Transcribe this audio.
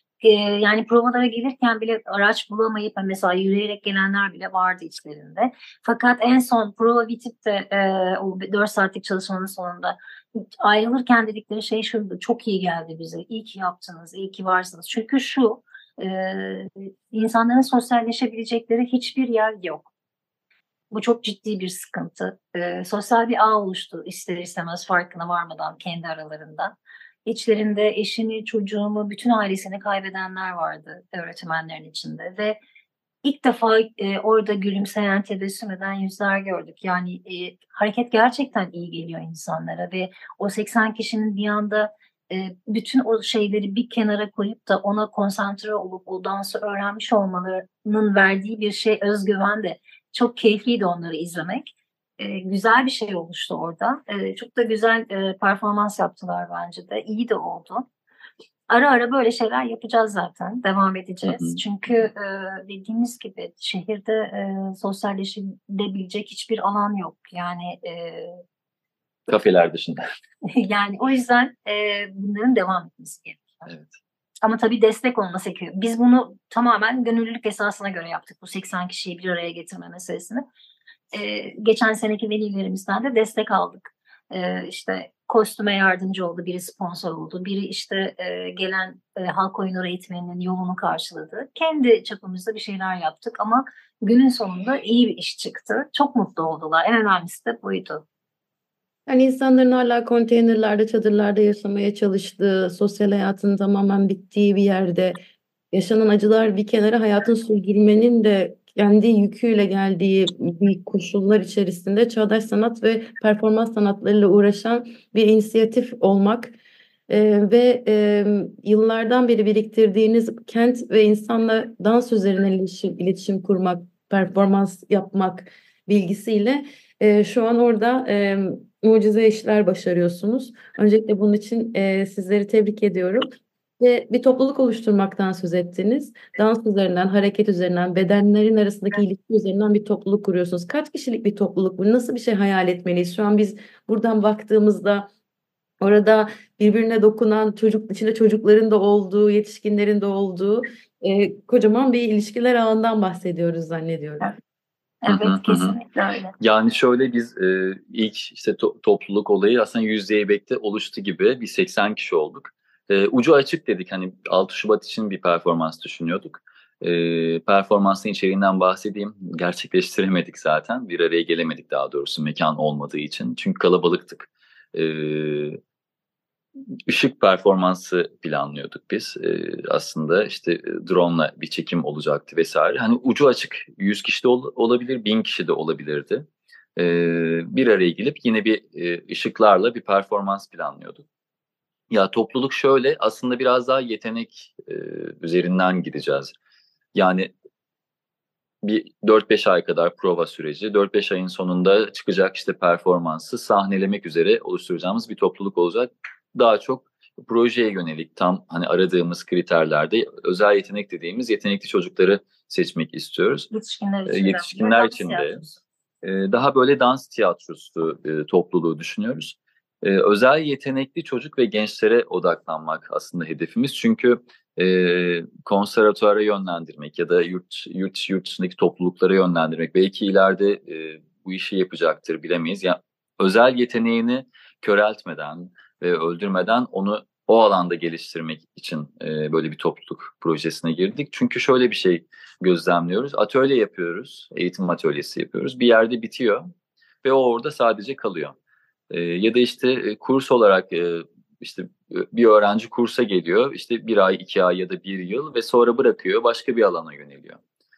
E, yani provalara gelirken bile araç bulamayıp mesela yürüyerek gelenler bile vardı içlerinde. Fakat en son prova bitip de e, o 4 saatlik çalışmanın sonunda ayrılırken dedikleri şey şuydu. Çok iyi geldi bize. İyi ki yaptınız, iyi ki varsınız. Çünkü şu e, insanların sosyalleşebilecekleri hiçbir yer yok. Bu çok ciddi bir sıkıntı. E, sosyal bir ağ oluştu ister istemez farkına varmadan kendi aralarında. İçlerinde eşini, çocuğunu, bütün ailesini kaybedenler vardı öğretmenlerin içinde ve ilk defa e, orada gülümseyen, tebessüm eden yüzler gördük. Yani e, hareket gerçekten iyi geliyor insanlara ve o 80 kişinin bir anda e, bütün o şeyleri bir kenara koyup da ona konsantre olup o dansı öğrenmiş olmalarının verdiği bir şey özgüven de çok keyifliydi onları izlemek. E, güzel bir şey oluştu orada. E, çok da güzel e, performans yaptılar bence de. İyi de oldu. Ara ara böyle şeyler yapacağız zaten. Devam edeceğiz. Hı hı. Çünkü e, dediğimiz gibi şehirde e, sosyalleşilebilecek hiçbir alan yok. Yani e, kafeler dışında. yani o yüzden e, bunların devam etmesi gerekiyor. Evet. Ama tabii destek olması gerekiyor. Biz bunu tamamen gönüllülük esasına göre yaptık. Bu 80 kişiyi bir araya getirme meselesini. E, geçen seneki velilerimizden de destek aldık. E, işte kostüme yardımcı oldu, biri sponsor oldu, biri işte e, gelen e, halk oyunları eğitmeninin yolunu karşıladı. Kendi çapımızda bir şeyler yaptık ama günün sonunda iyi bir iş çıktı. Çok mutlu oldular. En önemlisi de buydu. Yani insanların hala konteynerlerde, çadırlarda yaşamaya çalıştığı, sosyal hayatın tamamen bittiği bir yerde yaşanan acılar bir kenara hayatın sürdürmenin de kendi yüküyle geldiği bir koşullar içerisinde çağdaş sanat ve performans sanatlarıyla uğraşan bir inisiyatif olmak e, ve e, yıllardan beri biriktirdiğiniz kent ve insanla dans üzerine iletişim, iletişim kurmak, performans yapmak bilgisiyle e, şu an orada e, mucize işler başarıyorsunuz. Öncelikle bunun için e, sizleri tebrik ediyorum. Ve bir topluluk oluşturmaktan söz ettiniz. Dans üzerinden, hareket üzerinden, bedenlerin arasındaki ilişki üzerinden bir topluluk kuruyorsunuz. Kaç kişilik bir topluluk bu? Nasıl bir şey hayal etmeliyiz? Şu an biz buradan baktığımızda orada birbirine dokunan çocuk içinde çocukların da olduğu, yetişkinlerin de olduğu e, kocaman bir ilişkiler ağından bahsediyoruz zannediyorum. Evet kesinlikle öyle. Yani şöyle biz e, ilk işte to- topluluk olayı aslında Yüzdeybek'te oluştu gibi bir 80 kişi olduk. E, ucu açık dedik hani 6 Şubat için bir performans düşünüyorduk. E, performansın içeriğinden bahsedeyim. Gerçekleştiremedik zaten. Bir araya gelemedik daha doğrusu mekan olmadığı için. Çünkü kalabalıktık. E, ışık performansı planlıyorduk biz. E, aslında işte drone'la bir çekim olacaktı vesaire. Hani ucu açık 100 kişi de ol, olabilir, 1000 kişi de olabilirdi. E, bir araya gelip yine bir e, ışıklarla bir performans planlıyorduk. Ya topluluk şöyle aslında biraz daha yetenek e, üzerinden gideceğiz. Yani bir 4-5 ay kadar prova süreci, 4-5 ayın sonunda çıkacak işte performansı sahnelemek üzere oluşturacağımız bir topluluk olacak. Daha çok projeye yönelik tam hani aradığımız kriterlerde özel yetenek dediğimiz yetenekli çocukları seçmek istiyoruz. Yetişkinler için, Yetişkinler için de. Daha böyle dans tiyatrosu topluluğu düşünüyoruz. Özel yetenekli çocuk ve gençlere odaklanmak aslında hedefimiz. Çünkü e, konservatuara yönlendirmek ya da yurt, yurt, yurt dışındaki topluluklara yönlendirmek belki ileride e, bu işi yapacaktır bilemeyiz. Yani özel yeteneğini köreltmeden ve öldürmeden onu o alanda geliştirmek için e, böyle bir topluluk projesine girdik. Çünkü şöyle bir şey gözlemliyoruz. Atölye yapıyoruz, eğitim atölyesi yapıyoruz. Bir yerde bitiyor. ve o orada sadece kalıyor. E, ya da işte e, kurs olarak e, işte e, bir öğrenci kursa geliyor işte bir ay, iki ay ya da bir yıl ve sonra bırakıyor başka bir alana yöneliyor.